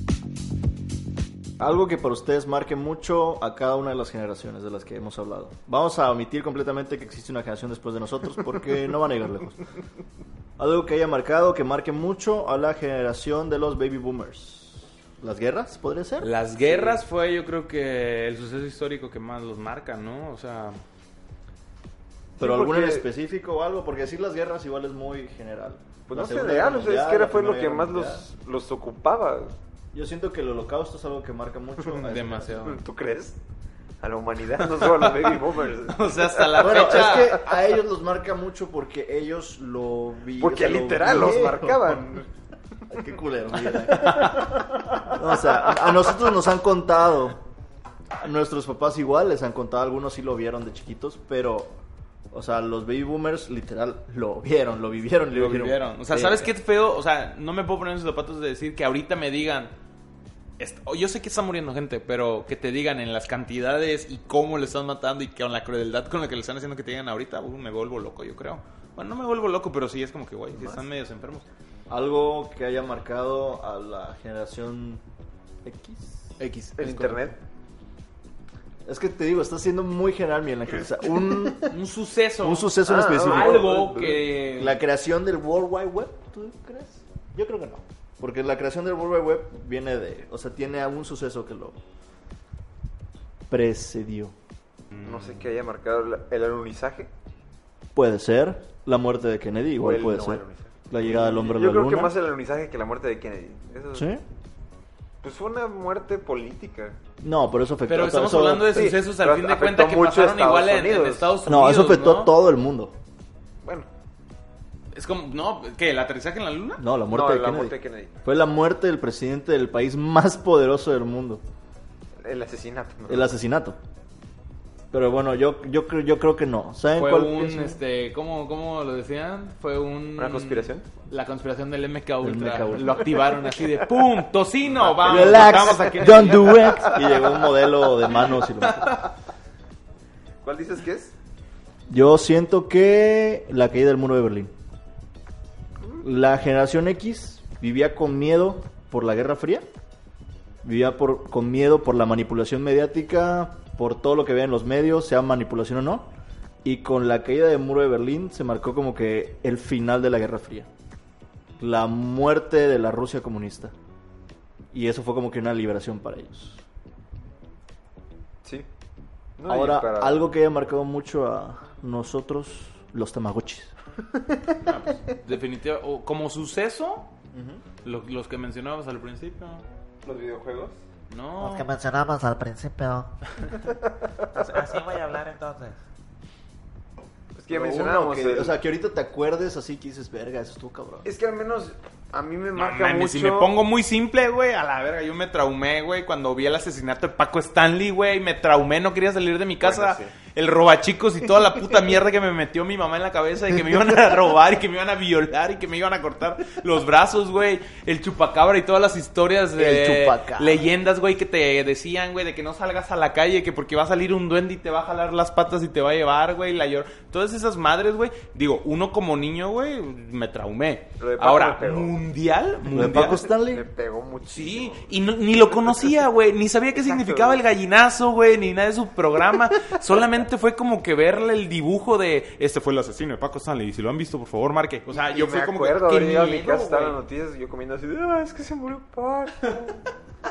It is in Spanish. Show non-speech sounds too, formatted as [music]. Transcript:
Algo que para ustedes marque mucho a cada una de las generaciones de las que hemos hablado. Vamos a omitir completamente que existe una generación después de nosotros [laughs] porque no van a llegar lejos. Algo que haya marcado, que marque mucho a la generación de los baby boomers. ¿Las guerras podría ser? Las guerras fue yo creo que el suceso histórico que más los marca, ¿no? O sea, Pero Sí, alguna en porque- específico o algo, porque decir las guerras igual es muy general. Pues La no sé, Segunda real, Guerra o sea, es Mundial, que era la fue lo Primera que Guerra más Mundial. los, los ocupaba. Yo siento que el holocausto es algo que marca [laughs] mucho. a esa demasiado. ¿Tú crees? A la [laughs] humanidad, no solo a los baby boomers. [laughs] O sea, hasta la Bueno, fecha. es que a ellos los marca mucho porque ellos lo vi. Porque o sea, lo literal los vieron. marcaban. Ay, Qué culero. Miguel, eh. No, o sea, a nosotros nos han contado, a nuestros papás igual les han contado, algunos sí lo vieron de chiquitos, pero, o sea, los baby boomers literal lo vieron, lo vivieron, "Eh, Lo vivieron. O sea, Sí. ¿sabes qué feo? O sea, no me puedo poner en sus zapatos de decir que ahorita me digan. est- o Yo sé que está muriendo gente, pero que te digan en las cantidades y cómo le están matando y con la crueldad con la que le están haciendo que te digan ahorita, uh, me vuelvo loco, yo creo. Bueno, no me vuelvo loco, pero sí es como que, güey, si están medios enfermos. Algo que haya marcado a la generación X. X. El es internet. Es que te digo, está siendo muy general, mi ángel. O sea, [laughs] un, correcto. Un suceso. un suceso en Ah, específico. Algo que. La creación del World Wide Web, ¿tú crees? Yo creo que no. Porque la creación del World Wide Web viene de. O sea, tiene algún suceso que lo precedió. No sé qué haya marcado la- el alunizaje. Puede ser la muerte de Kennedy, igual el- puede no, ser. el alunizaje. La llegada del hombre a la Yo creo luna. que más el alunizaje que la muerte de Kennedy. Eso- ¿Sí? Pues fue una muerte política. No, pero eso afectó Pero a estamos todo- hablando de sí, sucesos al pero fin de afectó cuentas que mucho a pasaron igual en- en, Estados Estados Unidos. No, eso afectó ¿no? a todo el mundo. Bueno, Es como, ¿no? ¿Qué? ¿El aterrizaje en la luna? No, la no, muerte, de, la Kennedy. muerte de Kennedy. Fue la muerte del presidente del país más poderoso del mundo. El asesinato. ¿no? El asesinato. Pero bueno, yo, yo, creo- yo creo que no. ¿Saben Fue cuál un, pienso? este, ¿cómo, ¿cómo lo decían? Fue un... ¿Una conspiración? La conspiración del MK Ultra. MK Ultra. Lo activaron así de ¡pum! ¡Tocino! ¡Vamos! Relax, vamos aquí. don't do it. Y llegó un modelo de manos y lo mató. ¿Cuál dices que es? Yo siento que la caída del muro de Berlín. La generación X vivía con miedo por la Guerra Fría. Vivía por, con miedo por la manipulación mediática, por todo lo que veía en los medios, sea manipulación o no. Y con la caída del muro de Berlín se marcó como que el final de la Guerra Fría. La muerte de la Rusia comunista. Y eso fue como que una liberación para ellos. Sí. No, y Ahora, para- algo que haya marcado mucho a nosotros, los Tamagotchis. Definitivo. o Como suceso, lo- los que mencionabas al principio. Los videojuegos. No. Los que mencionamos al principio. Así- Así voy a hablar entonces. Es Pues que ya Pero uno mencionábamos. que- el- O sea, que ahorita te acuerdes así que dices, verga, eso estuvo cabrón. Es que al menos a mí me No marca mames, mucho. si me pongo muy simple, güey, a la verga, yo me traumé, güey, cuando vi el asesinato de Paco Stanley, güey, me traumé, no quería salir de mi casa, Bueno, el robachicos y toda la puta mierda que me metió mi mamá en la cabeza y que me iban a robar y que me iban a violar y que me iban a cortar los brazos, güey, el chupacabra y todas las historias El de chupacabra. leyendas, güey, que te decían, güey, de que no salgas a la calle, que porque va a salir un duende y te va a jalar las patas y te va a llevar, güey, la llor... Todas esas madres, güey, digo, uno como niño, güey, me traumé. Lo de Paco me Ahora, pegó. mundial, Lo de mundial. Paco Stanley. Me pegó Sí, muchísimo. y no- ni lo conocía, güey, ni sabía qué Exacto, significaba güey. el gallinazo, güey, ni nada de su programa. Solamente fue como que verle el dibujo de este fue el asesino de Paco Stanley. Y si lo han visto, por favor, marque. O sea, Y yo me fui como que. acuerdo ¡qué haber ido a mi miedo, casa, estaban las güey! noticias y yo comiendo así, ah, es que se murió Paco.